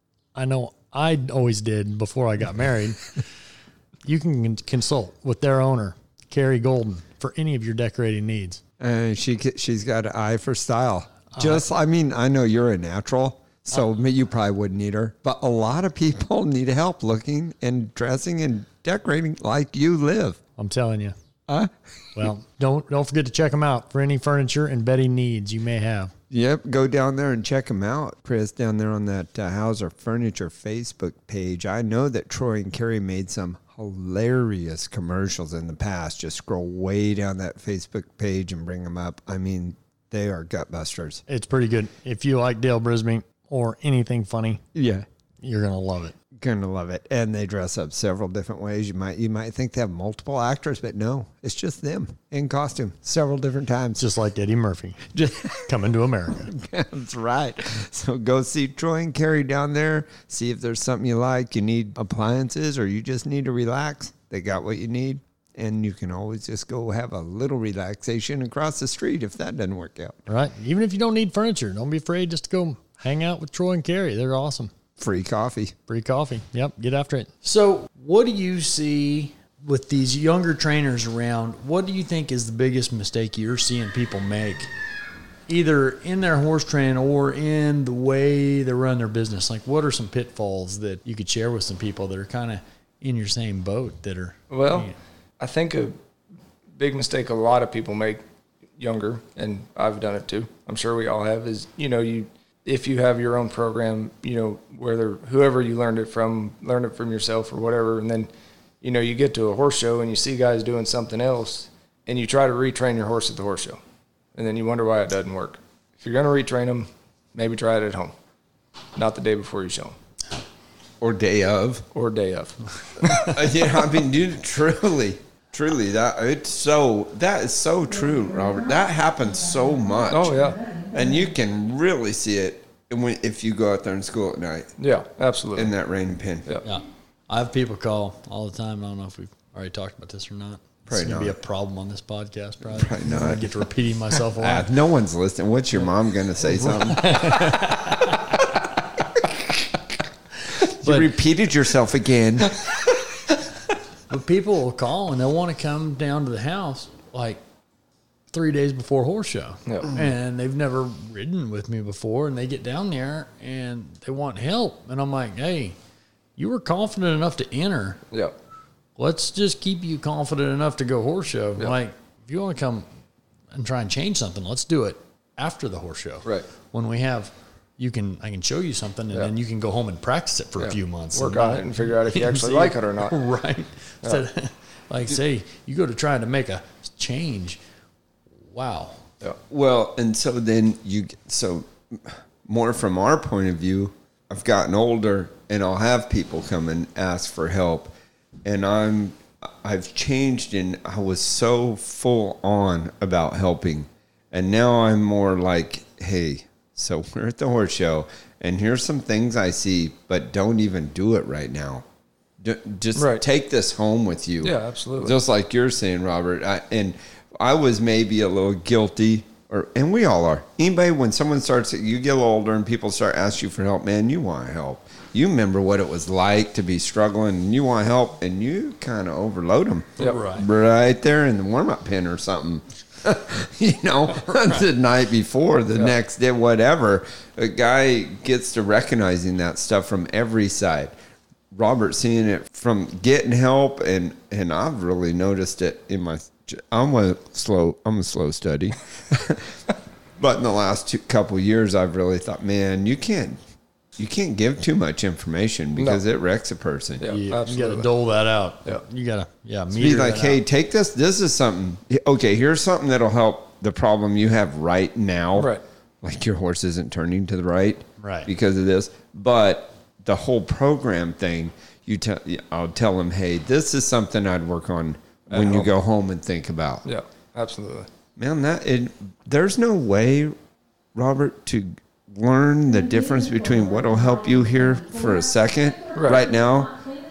I know I always did before I got married, you can consult with their owner, Carrie Golden, for any of your decorating needs. And she ca- she's got an eye for style. Uh-huh. Just I mean, I know you're a natural, so me you probably wouldn't need her. But a lot of people need help looking and dressing and decorating like you live. I'm telling you. Well, don't don't forget to check them out for any furniture and bedding needs you may have. Yep, go down there and check them out, Chris. Down there on that uh, Hauser Furniture Facebook page, I know that Troy and Carrie made some hilarious commercials in the past. Just scroll way down that Facebook page and bring them up. I mean, they are gutbusters. It's pretty good. If you like Dale Brisbane or anything funny, Yeah, you're gonna love it. gonna love it. And they dress up several different ways. You might you might think they have multiple actors, but no, it's just them in costume several different times. Just like Eddie Murphy coming to America. That's right. So go see Troy and Carrie down there. See if there's something you like. You need appliances or you just need to relax. They got what you need. And you can always just go have a little relaxation across the street if that doesn't work out. Right? Even if you don't need furniture, don't be afraid just to go hang out with Troy and Carrie. They're awesome. Free coffee. Free coffee. Yep, get after it. So, what do you see with these younger trainers around? What do you think is the biggest mistake you're seeing people make, either in their horse training or in the way they run their business? Like, what are some pitfalls that you could share with some people that are kind of in your same boat that are Well, I think a big mistake a lot of people make younger, and I've done it too. I'm sure we all have. Is you know you if you have your own program, you know whether whoever you learned it from learned it from yourself or whatever, and then you know you get to a horse show and you see guys doing something else, and you try to retrain your horse at the horse show, and then you wonder why it doesn't work. If you're going to retrain them, maybe try it at home, not the day before you show them Or day of. Uh, or day of. yeah, I mean, you truly, truly, that it's so that is so true, Robert. That happens so much. Oh yeah, and you can really see it when, if you go out there in school at night yeah, absolutely. in that rain pin. Yeah. Yeah. I have people call all the time. I don't know if we've already talked about this or not. Probably it's gonna be a not. problem on this podcast, probably. Probably I not. get to repeating myself a Ah, lot. no one's listening. What's your mom going to say something? you But- repeated yourself again. But people will call and they'll want to come down to the house like three days before horse show. Yeah. And they've never ridden with me before. And they get down there and they want help. And I'm like, hey, you were confident enough to enter. Yeah. Let's just keep you confident enough to go horse show. Like, if you want to come and try and change something, let's do it after the horse show. Right. When we have, you can, I can show you something and Yeah. then you can go home and practice it for a few months. Work and on not- it and figure out if you actually See? like it or not. right? So, like, say you go to try to make a change. Wow. Well, and so then you so more from our point of view, I've gotten older and I'll have people come and ask for help and I'm I've changed and I was so full on about helping and now I'm more like, hey, so we're at the horse show and here's some things I see, but don't even do it right now D- just Right. take this home with you. Yeah, absolutely. Just like you're saying, Robert. I, and I was maybe a little guilty, or and we all are. Anybody, when someone starts, you get older and people start asking you for help, man, you want help. You remember what it was like to be struggling, and you want help, and you kind of overload them Yep. Right. right there in the warm-up pen or something. you know, the night before, the next day, whatever. A guy gets to recognizing that stuff from every side. Robert seeing it from getting help, and and I've really noticed it in my. I'm a slow. I'm a slow study. But in the last two, couple years, I've really thought, man, you can't, you can't give too much information because it wrecks a person. Yeah, Yeah, you got to absolutely. dole that out. Yeah. You got to, yeah, be meter like, that hey, out. take this. This is something. Okay, here's something that'll help the problem you have right now. Right. Like your horse isn't turning to the right. Right. Because of this. But the whole program thing, you tell, I'll tell them, hey, this is something I'd work on when you go home and think about. Yeah, absolutely. Man, that it, there's no way, Robert, to learn the difference between what'll help you here for a second right, Right. now